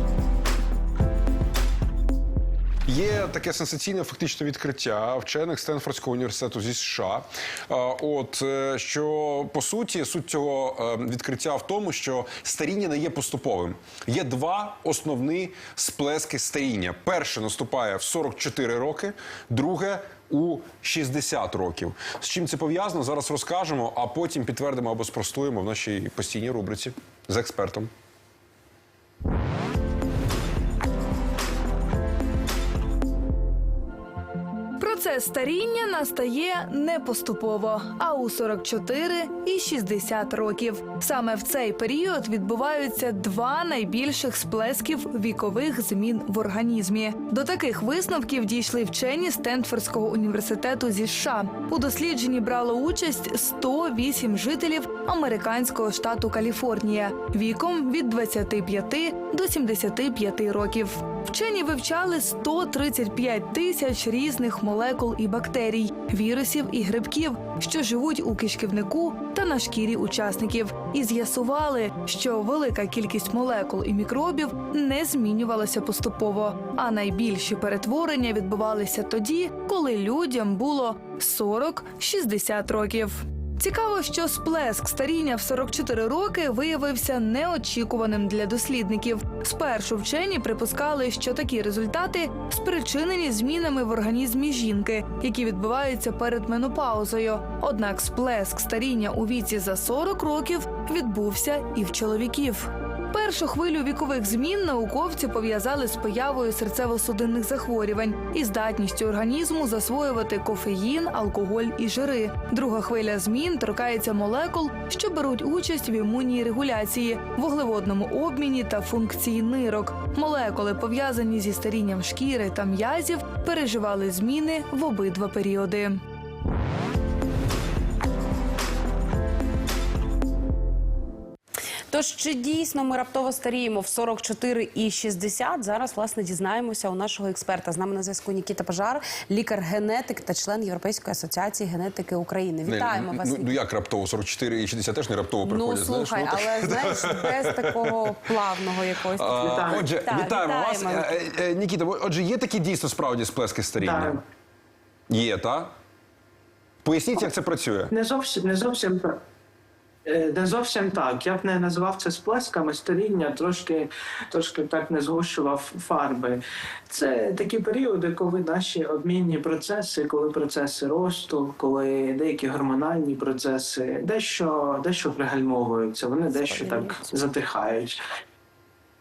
Є таке сенсаційне фактично відкриття вчених Стенфордського університету зі США. От е, що по суті суть цього е, відкриття в тому, що старіння не є поступовим. Є два основні сплески старіння. Перше наступає в 44 роки, друге. У 60 років з чим це пов'язано, зараз розкажемо, а потім підтвердимо або спростуємо в нашій постійній рубриці з експертом. Старіння настає не поступово, а у 44 і 60 років. Саме в цей період відбуваються два найбільших сплесків вікових змін в організмі. До таких висновків дійшли вчені Стенфордського університету зі США. У дослідженні брало участь 108 жителів американського штату Каліфорнія віком від 25 до 75 років. Вчені вивчали 135 тисяч різних молекул і бактерій, вірусів і грибків, що живуть у кишківнику та на шкірі учасників, і з'ясували, що велика кількість молекул і мікробів не змінювалася поступово. А найбільші перетворення відбувалися тоді, коли людям було 40-60 років. Цікаво, що сплеск старіння в 44 роки виявився неочікуваним для дослідників. Спершу вчені припускали, що такі результати спричинені змінами в організмі жінки, які відбуваються перед менопаузою. Однак сплеск старіння у віці за 40 років відбувся і в чоловіків. Першу хвилю вікових змін науковці пов'язали з появою серцево-судинних захворювань і здатністю організму засвоювати кофеїн, алкоголь і жири. Друга хвиля змін торкається молекул, що беруть участь в імунній регуляції, вуглеводному обміні та функції нирок. Молекули, пов'язані зі старінням шкіри та м'язів, переживали зміни в обидва періоди. Тож чи дійсно ми раптово старіємо в 44 і 60? Зараз власне дізнаємося у нашого експерта. З нами на зв'язку Нікіта Пожар, лікар-генетик та член Європейської асоціації генетики України. Вітаємо ну, вас. Ну, ну як раптово 44 і 60 теж не раптово Ну приходять. знаєш, слухай, ну, так. але знаєш, без такого плавного якогось. А, Отже, Так, вітаємо вас. вітаємо. Е, е, е, Нікіта, отже, є такі дійсно справді сплески старіння? Так. Є, так? Поясніть, як це працює. Не зовсім не зовсім так. Не зовсім так. Я б не називав це сплесками старіння, трошки, трошки так не згущував фарби. Це такі періоди, коли наші обмінні процеси, коли процеси росту, коли деякі гормональні процеси дещо, дещо пригальмовуються, вони дещо так затихають.